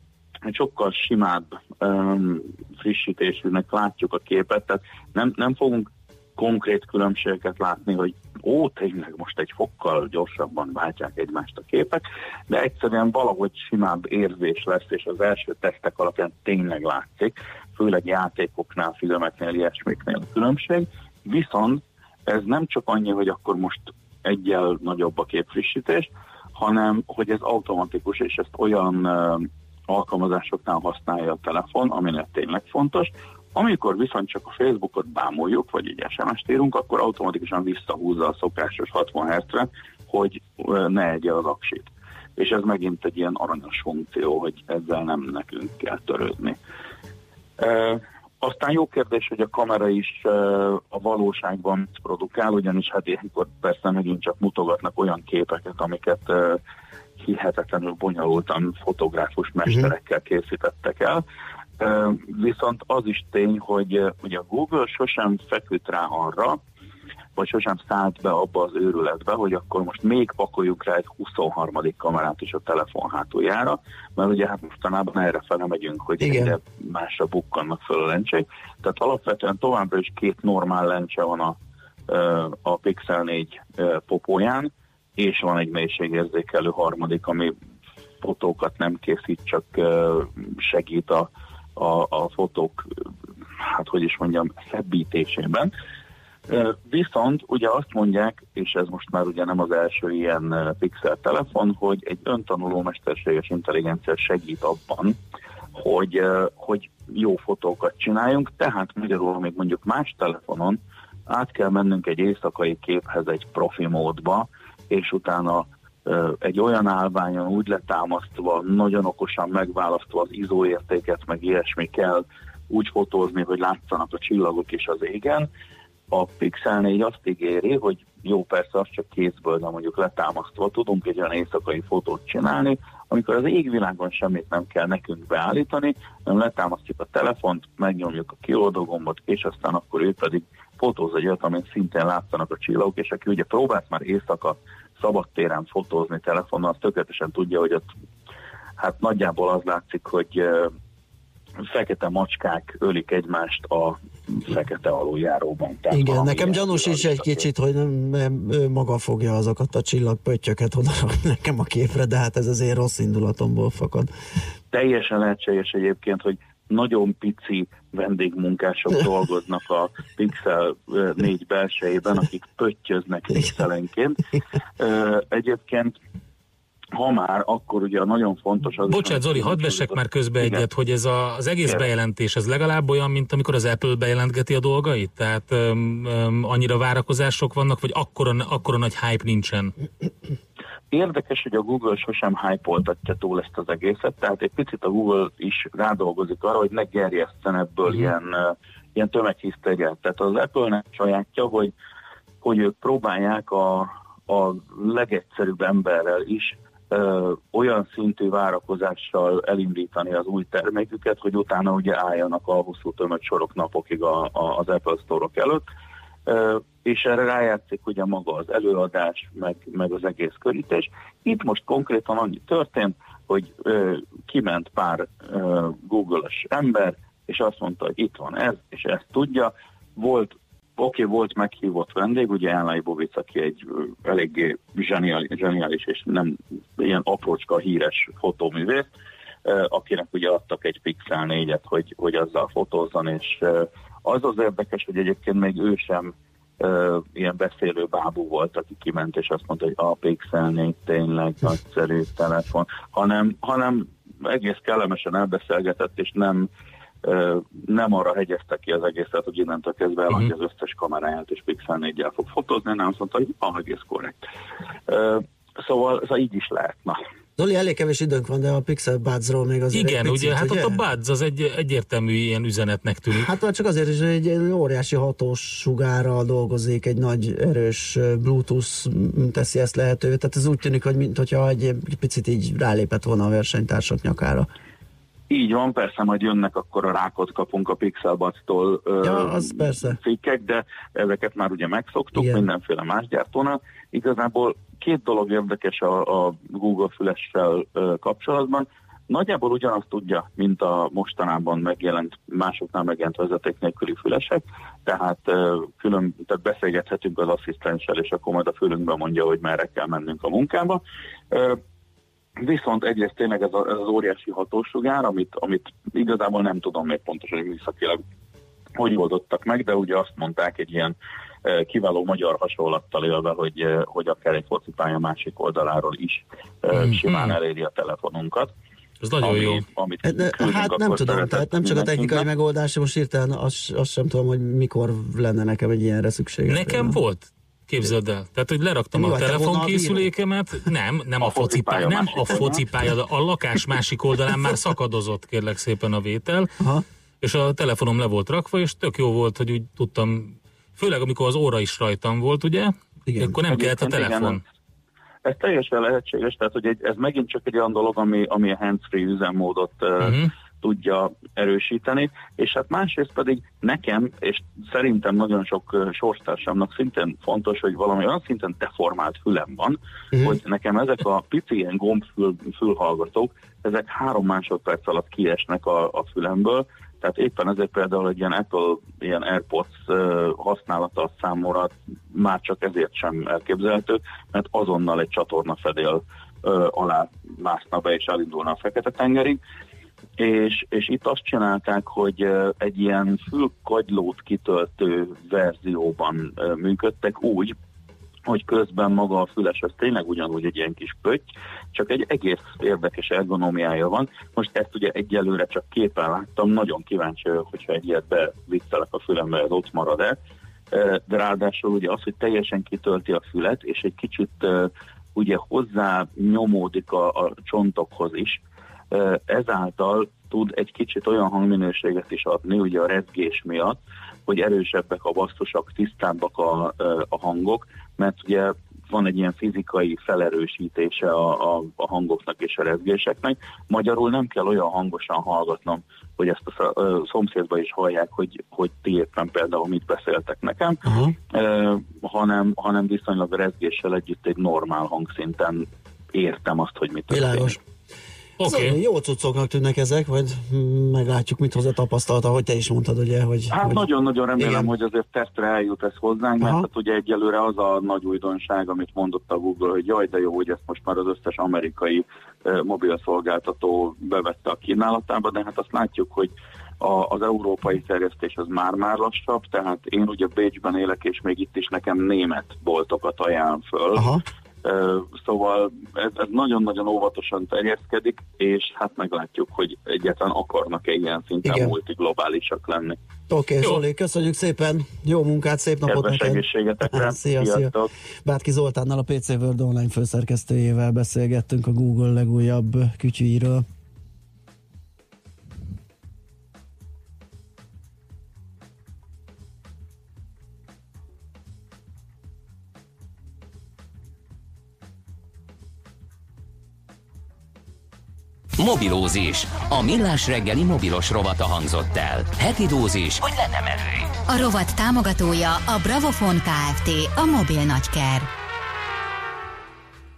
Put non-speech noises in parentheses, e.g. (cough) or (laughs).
hogy sokkal simább um, frissítésűnek látjuk a képet, tehát nem, nem fogunk konkrét különbségeket látni, hogy ó, tényleg most egy fokkal gyorsabban váltják egymást a képek, de egyszerűen valahogy simább érzés lesz, és az első tesztek alapján tényleg látszik, főleg játékoknál, filmeknél, ilyesmiknél a különbség. Viszont ez nem csak annyi, hogy akkor most egyel nagyobb a képfrissítés, hanem hogy ez automatikus, és ezt olyan alkalmazásoknál használja a telefon, aminek tényleg fontos, amikor viszont csak a Facebookot bámuljuk, vagy egy SMS-t írunk, akkor automatikusan visszahúzza a szokásos 60 Hz-re, hogy ne egye az aksit. És ez megint egy ilyen aranyos funkció, hogy ezzel nem nekünk kell törődni. E, aztán jó kérdés, hogy a kamera is e, a valóságban produkál, ugyanis hát ilyenkor persze megint csak mutogatnak olyan képeket, amiket e, hihetetlenül bonyolultan fotográfus mesterekkel készítettek el. Viszont az is tény, hogy ugye a Google sosem feküdt rá arra, vagy sosem szállt be abba az őrületbe, hogy akkor most még pakoljuk rá egy 23. kamerát is a telefon hátuljára, mert ugye hát mostanában erre fele megyünk, hogy egyre másra bukkannak föl a lencsék. Tehát alapvetően továbbra is két normál lencse van a, a Pixel 4 popóján, és van egy mélységérzékelő harmadik, ami fotókat nem készít, csak segít a, a, a fotók, hát hogy is mondjam, szebbítésében. Viszont ugye azt mondják, és ez most már ugye nem az első ilyen pixel telefon, hogy egy öntanuló mesterséges intelligencia segít abban, hogy, hogy jó fotókat csináljunk, tehát magyarul még mondjuk más telefonon át kell mennünk egy éjszakai képhez egy profi módba, és utána egy olyan állványon úgy letámasztva, nagyon okosan megválasztva az izóértéket, meg ilyesmi kell úgy fotózni, hogy látszanak a csillagok is az égen, A Pixel 4 azt ígéri, hogy jó persze, az csak kézből, de mondjuk letámasztva tudunk egy olyan éjszakai fotót csinálni, amikor az égvilágon semmit nem kell nekünk beállítani, hanem letámasztjuk a telefont, megnyomjuk a kioldó gombot, és aztán akkor ő pedig fotóz egy olyat, amit szintén látszanak a csillagok, és aki ugye próbált már éjszaka szabadtéren fotózni telefonnal, tökéletesen tudja, hogy ott hát nagyjából az látszik, hogy fekete macskák ölik egymást a fekete aluljáróban. Tehát Igen, nekem gyanús is egy kicsit, hogy nem, nem, ő maga fogja azokat a csillagpöttyöket oda nekem a képre, de hát ez azért rossz indulatomból fakad. Teljesen lehetséges egyébként, hogy nagyon pici vendégmunkások (laughs) dolgoznak a Pixel 4 belsejében, akik pöttyöznek pixelenként. Egyébként ha már, akkor ugye nagyon fontos az... Bocsánat, Zoli, hadd vessek már közbe igen. egyet, hogy ez a, az egész igen. bejelentés, ez legalább olyan, mint amikor az Apple bejelentgeti a dolgait? Tehát um, um, annyira várakozások vannak, vagy akkora, akkora nagy hype nincsen? Érdekes, hogy a Google sosem hype túl ezt az egészet, tehát egy picit a Google is rádolgozik arra, hogy ne gerjeszten ebből mm. ilyen, ilyen tömeghiszteriát. Tehát az Apple-nek sajátja, hogy, hogy ők próbálják a, a legegyszerűbb emberrel is ö, olyan szintű várakozással elindítani az új terméküket, hogy utána ugye álljanak a hosszú sorok napokig a, a, az Apple Store-ok előtt. És erre rájátszik ugye maga az előadás, meg, meg az egész körítés. Itt most konkrétan annyi történt, hogy ö, kiment pár ö, Google-os ember, és azt mondta, hogy itt van ez, és ezt tudja. Volt Oké, okay, volt meghívott vendég, ugye Ellen Leibovic, aki egy eléggé zseniális, zseniális és nem ilyen aprócska híres fotóművész, akinek ugye adtak egy Pixel 4-et, hogy, hogy azzal fotózzon, és az az érdekes, hogy egyébként még ő sem uh, ilyen beszélő bábú volt, aki kiment, és azt mondta, hogy a Pixel 4 tényleg nagyszerű telefon, hanem, hanem egész kellemesen elbeszélgetett, és nem nem arra hegyezte ki az egészet, hogy innentől kezdve uh-huh. az összes kameráját, és Pixel 4 fog fotózni, nem azt mondta, hogy ah, egész korrekt. Szóval, szóval így is lehet. Zoli, elég kevés időnk van, de a Pixel Buds-ról még azért Igen, picit, ugye, hát ugye? ott a Buds az egy egyértelmű ilyen üzenetnek tűnik. Hát már csak azért is, hogy egy óriási hatós sugárral dolgozik, egy nagy erős Bluetooth teszi ezt lehetővé, tehát ez úgy tűnik, hogy mintha egy picit így rálépett volna a versenytársak nyakára. Így van, persze majd jönnek, akkor a rákot kapunk a Pixelbuds-tól ja, az persze. cikkek, de ezeket már ugye megszoktuk Igen. mindenféle más gyártónál. Igazából két dolog érdekes a, a Google fülessel kapcsolatban. Nagyjából ugyanazt tudja, mint a mostanában megjelent, másoknál megjelent vezeték nélküli fülesek, tehát külön, tehát beszélgethetünk az asszisztenssel, és akkor majd a fülünkben mondja, hogy merre kell mennünk a munkába. Viszont egyrészt tényleg ez, a, ez az óriási hatósugár, amit, amit igazából nem tudom még pontosan, hogy műszakilag hogy oldottak meg, de ugye azt mondták egy ilyen e, kiváló magyar hasonlattal élve, hogy, e, hogy akár egy focipálya másik oldaláról is mm-hmm. simán eléri a telefonunkat. Ez nagyon ami, jó. Amit de, hát nem tudom, tehát nem csak a technikai megoldás, most hirtelen azt, azt sem tudom, hogy mikor lenne nekem egy ilyenre szükség. Nekem például. volt. Képzeld el. Tehát, hogy leraktam Mi a telefonkészülékemet, nem, nem a, a focipálya, nem a focipálya, a lakás másik oldalán már szakadozott, kérlek szépen a vétel, Aha. és a telefonom le volt rakva, és tök jó volt, hogy úgy tudtam, főleg amikor az óra is rajtam volt, ugye, igen. akkor nem kellett a telefon. Igen. Ez teljesen lehetséges, tehát hogy egy, ez megint csak egy olyan dolog, ami, ami a hands-free üzemmódot uh-huh tudja erősíteni, és hát másrészt pedig nekem, és szerintem nagyon sok sorstársamnak szintén fontos, hogy valami olyan szinten deformált fülem van, uh-huh. hogy nekem ezek a pici ilyen gombfül fülhallgatók, ezek három másodperc alatt kiesnek a, a fülemből, tehát éppen ezért például egy ilyen Apple ilyen AirPods uh, használata számomra már csak ezért sem elképzelhető, mert azonnal egy csatorna fedél uh, alá mászna be és elindulna a Fekete-tengerig és, és itt azt csinálták, hogy egy ilyen fülkagylót kitöltő verzióban működtek úgy, hogy közben maga a füles az tényleg ugyanúgy egy ilyen kis pötty, csak egy egész érdekes ergonómiája van. Most ezt ugye egyelőre csak képen láttam, nagyon kíváncsi vagyok, hogyha egy ilyet beviccelek a fülembe, ez ott marad-e. De ráadásul ugye az, hogy teljesen kitölti a fület, és egy kicsit ugye hozzá nyomódik a, a csontokhoz is, ezáltal tud egy kicsit olyan hangminőséget is adni, ugye a rezgés miatt, hogy erősebbek a basszusok, tisztábbak a, a hangok, mert ugye van egy ilyen fizikai felerősítése a, a, a hangoknak és a rezgéseknek. Magyarul nem kell olyan hangosan hallgatnom, hogy ezt a szomszédba is hallják, hogy, hogy ti éppen például mit beszéltek nekem, uh-huh. uh, hanem, hanem viszonylag a rezgéssel együtt egy normál hangszinten értem azt, hogy mit történik. Világos. Okay. Szóval jó cuccoknak tűnnek ezek, vagy meglátjuk, mit hoz a tapasztalata, hogy te is mondtad, ugye, hogy... Hát hogy... nagyon-nagyon remélem, igen. hogy azért testre eljut ez hozzánk, Aha. mert hát ugye egyelőre az a nagy újdonság, amit mondott a Google, hogy jaj, de jó, hogy ezt most már az összes amerikai uh, mobilszolgáltató bevette a kínálatába, de hát azt látjuk, hogy a, az európai terjesztés az már-már lassabb, tehát én ugye Bécsben élek, és még itt is nekem német boltokat ajánl föl, Aha. Szóval ez, ez nagyon-nagyon óvatosan terjeszkedik, és hát meglátjuk, hogy egyáltalán akarnak-e ilyen szinten Igen. multiglobálisak lenni. Oké, okay, Zoli, köszönjük szépen, jó munkát, szép napot Kedves neked! egészségetekre! (laughs) Szia, szia! Bátki Zoltánnal, a PC World Online főszerkesztőjével beszélgettünk a Google legújabb kütyűiről. Mobilózis. A millás reggeli mobilos rovata hangzott el. Heti dózis, hogy lenne merő. A rovat támogatója a Bravofon Kft. A mobil nagyker.